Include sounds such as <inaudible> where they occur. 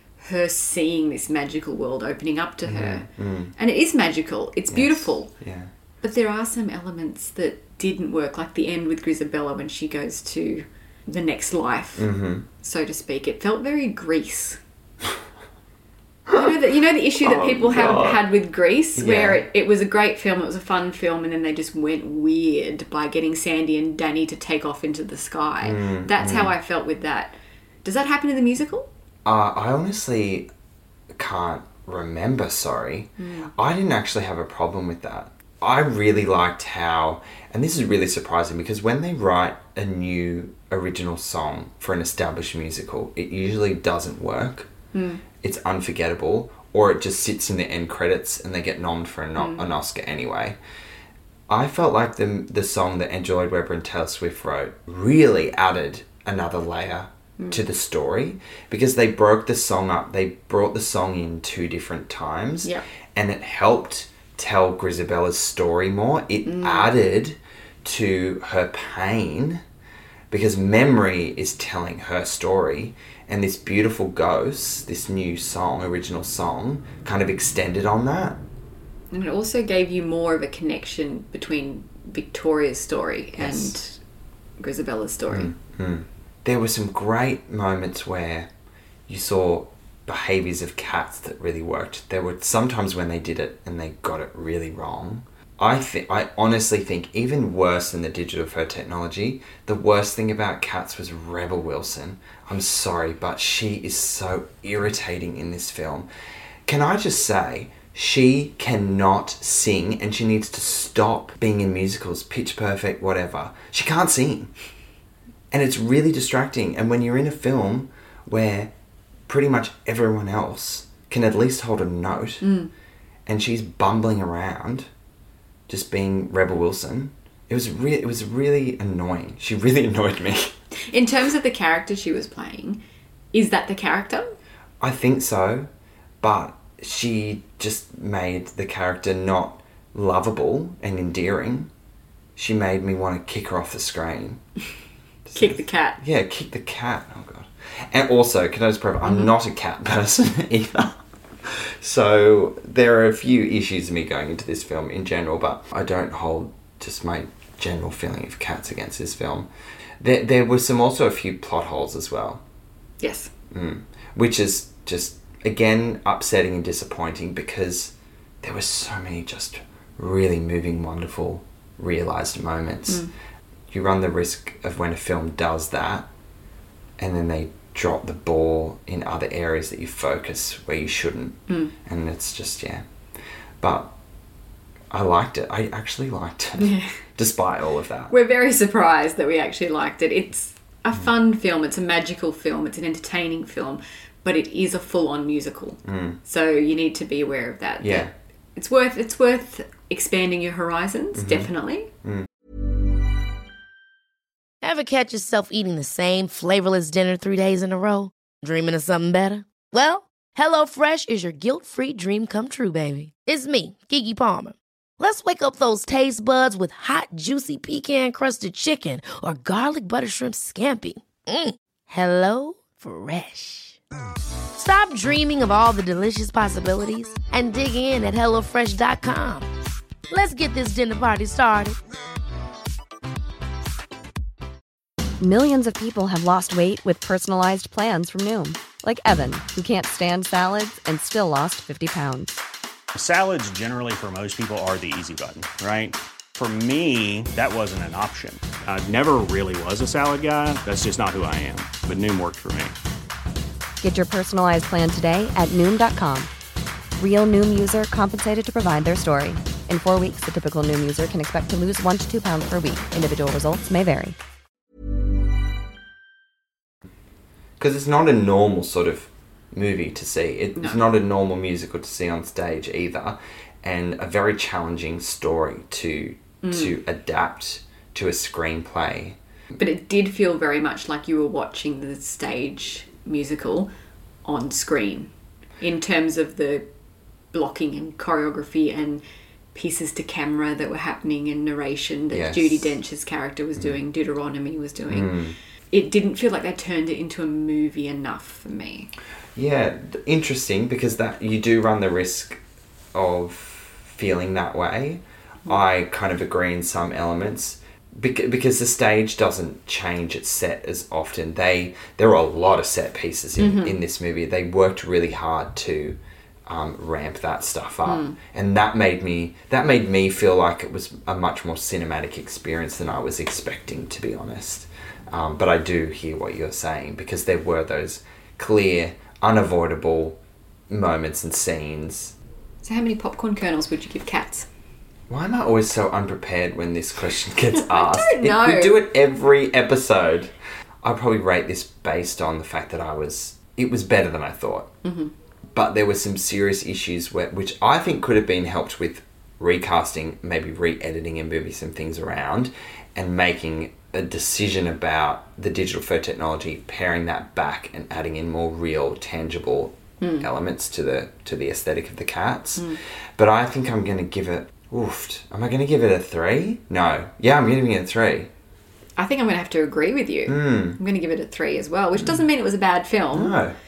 her seeing this magical world opening up to her. Mm-hmm. Mm. And it is magical, it's beautiful. Yeah. But there are some elements that didn't work, like the end with Grisabella when she goes to the next life, so to speak. It felt very Greece. you, know the, you know the issue that people have had with Greece, where Yeah. it, it was a great film, it was a fun film, and then they just went weird by getting Sandy and Danny to take off into the sky. That's how I felt with that. Does that happen in the musical? Uh, I honestly can't remember, sorry. I didn't actually have a problem with that. I really liked how, and this is really surprising because when they write a new original song for an established musical, it usually doesn't work. It's unforgettable, or it just sits in the end credits and they get nommed for an, an Oscar anyway. I felt like the the song that Andrew Lloyd Webber and Taylor Swift wrote really added another layer to the story because they broke the song up. They brought the song in two different times, Yep. and it helped tell Grisabella's story more. It added to her pain because memory is telling her story and this beautiful ghost this new song original song kind of extended on that And it also gave you more of a connection between Victoria's story and Grisabella's story. there were some great moments where you saw behaviors of cats that really worked. There were sometimes when they did it and they got it really wrong. I think I honestly think even worse than the digital fur technology, the worst thing about cats was Rebel Wilson. I'm sorry, but she is so irritating in this film. Can I just say she cannot sing and she needs to stop being in musicals, pitch perfect, whatever. She can't sing. And it's really distracting. And when you're in a film where pretty much everyone else can at least hold a note and she's bumbling around just being Rebel Wilson. It was re- it was really annoying. She really <laughs> annoyed me. In terms of the character she was playing, is that the character? I think so, but she just made the character not lovable and endearing. She made me want to kick her off the screen. Kick the cat. Yeah, kick the cat. Oh god. And also, can I just prove I'm not a cat <laughs> person either. So there are a few issues of me going into this film in general, but I don't hold just my general feeling of cats against this film. There, there were some also a few plot holes as well, Yes. which is just again upsetting and disappointing because there were so many just really moving, wonderful, realized moments. You run the risk of when a film does that, and then they drop the ball in other areas that you focus where you shouldn't, and it's just yeah. But I liked it. I actually liked it, <laughs> despite all of that. We're very surprised that we actually liked it. It's a Mm. fun film, it's a magical film, it's an entertaining film, but it is a full-on musical. So you need to be aware of that. Mm. Yeah. It's worth it's worth expanding your horizons, Mm-hmm. definitely. Ever catch yourself eating the same flavorless dinner three days in a row? Dreaming of something better? Well, HelloFresh is your guilt free dream come true, baby. It's me, Gigi Palmer. Let's wake up those taste buds with hot, juicy pecan crusted chicken or garlic butter shrimp scampi. Mm. Hello Fresh. Stop dreaming of all the delicious possibilities and dig in at HelloFresh.com. Let's get this dinner party started. Millions of people have lost weight with personalized plans from Noom, like Evan, who can't stand salads and still lost 50 pounds. Salads, generally, for most people, are the easy button, right? For me, that wasn't an option. I never really was a salad guy. That's just not who I am. But Noom worked for me. Get your personalized plan today at Noom.com. Real Noom user compensated to provide their story. In four weeks, the typical Noom user can expect to lose one to two pounds per week. Individual results may vary. because it's not a normal sort of movie to see. It's not a normal musical to see on stage either, and a very challenging story to to adapt to a screenplay. But it did feel very much like you were watching the stage musical on screen in terms of the blocking and choreography and pieces to camera that were happening and narration that Yes. Mm. Judy Dench's character was doing, Deuteronomy was doing. It didn't feel like they turned it into a movie enough for me. Yeah, th- interesting because that you do run the risk of feeling that way. I kind of agree in some elements Bec- because the stage doesn't change its set as often. They there are a lot of set pieces in, in this movie. They worked really hard to um, ramp that stuff up, and that made me that made me feel like it was a much more cinematic experience than I was expecting, to be honest. Um, but I do hear what you're saying because there were those clear, unavoidable moments and scenes. So, how many popcorn kernels would you give cats? Why am I always so unprepared when this <laughs> question gets asked? don't know. we do it every episode. I probably rate this based on the fact that I was it was better than I thought, mm-hmm. but there were some serious issues where, which I think could have been helped with recasting, maybe re-editing and moving some things around, and making a decision about the digital fur technology, pairing that back and adding in more real, tangible elements to the to the aesthetic of the cats. But I think I'm going to give it. Oofed. Am I going to give it a three? No. Yeah, I'm giving it a three. I think I'm going to have to agree with you. I'm going to give it a three as well, which doesn't mean it was a bad film. Mm. No.